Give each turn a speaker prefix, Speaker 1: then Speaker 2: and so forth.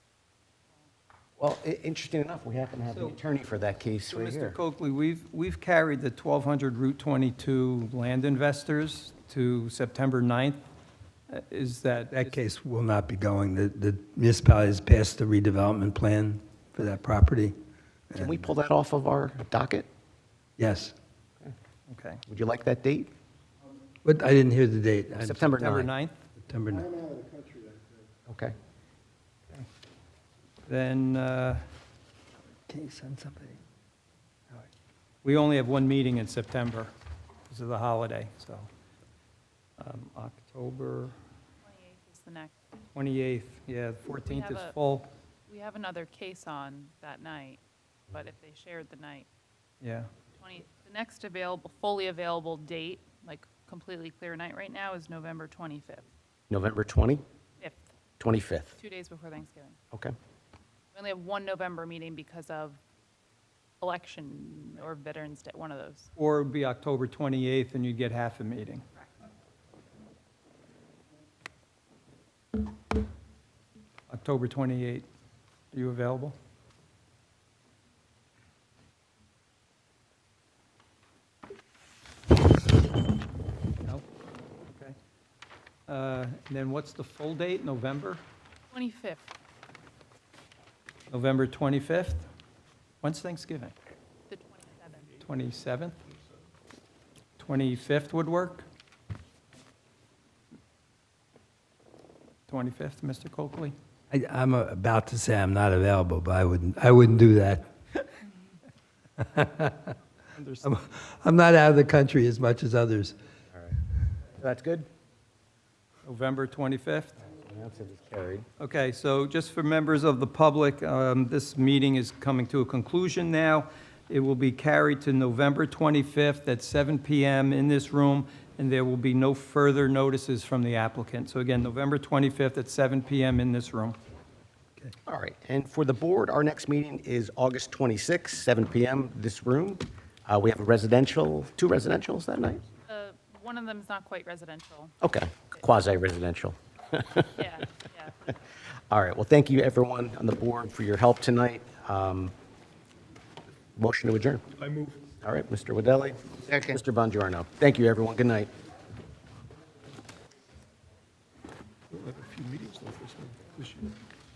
Speaker 1: Well, i- interesting enough, we happen to have the attorney for that case
Speaker 2: So,
Speaker 1: right
Speaker 2: Mr.
Speaker 1: here.
Speaker 2: Coakley, we've, we've carried the 1,200 Route 22 land investors to September 9th. Uh, Is that?
Speaker 3: That case will not be going. The, the municipality has passed the redevelopment plan for that property.
Speaker 1: Can we pull that off of our docket?
Speaker 3: Yes.
Speaker 2: Okay.
Speaker 1: Would you like that date?
Speaker 3: But I didn't hear the date. I'm-
Speaker 1: September
Speaker 2: September
Speaker 1: 9th.
Speaker 2: 9th?
Speaker 3: September 9th.
Speaker 1: Okay.
Speaker 2: Then uh,
Speaker 3: Can you send somebody?
Speaker 2: we only have one meeting in September because of the holiday, so. um, October
Speaker 4: 28th is the next.
Speaker 2: 28th, yeah, the 14th
Speaker 4: have
Speaker 2: is
Speaker 4: a-
Speaker 2: full,
Speaker 4: We have another case on that night, but if they shared the night,
Speaker 2: yeah.
Speaker 4: 20, the next available, fully available date, like completely clear night right now, is November 25th,
Speaker 1: November 20,
Speaker 4: 5th,
Speaker 1: 25th.
Speaker 4: two days before Thanksgiving.
Speaker 1: Okay.
Speaker 4: We only have one November meeting because of election or Veterans Day, one of those.
Speaker 2: Or it would be October 28th, and you'd get half a meeting. October 28th, are you available? No? Okay. Uh, and Then what's the full date, November?
Speaker 4: 25th,
Speaker 2: November 25th? When's Thanksgiving?
Speaker 4: the 27th.
Speaker 2: 27th? 25th would work? 25th, Mr. Coakley?
Speaker 3: I, I'm uh, about to say I'm not available, but I wouldn't, I wouldn't do that.
Speaker 2: Understood.
Speaker 3: I'm, I'm not out of the country as much as others.
Speaker 1: That's good?
Speaker 2: November 25th?
Speaker 1: That's carried.
Speaker 2: Okay, so just for members of the public, um, this meeting is coming to a conclusion now. It will be carried to November 25th at 7 PM in this room, and there will be no further notices from the applicant. So again, November 25th at 7 PM in this room.
Speaker 1: All right, and for the board, our next meeting is August 26th, 7 PM, this room. Uh, We have a residential, two residentials that night?
Speaker 4: Uh, One of them's not quite residential.
Speaker 1: Okay, quasi-residential.
Speaker 4: Yeah, yeah.
Speaker 1: All right, well, thank you, everyone on the board, for your help tonight. Um, Motion to adjourn. I move. All right, Mr. Wadeli. Second. Mr. Bongiorno. Thank you, everyone. Good night.
Speaker 5: We'll have a few meetings though this year.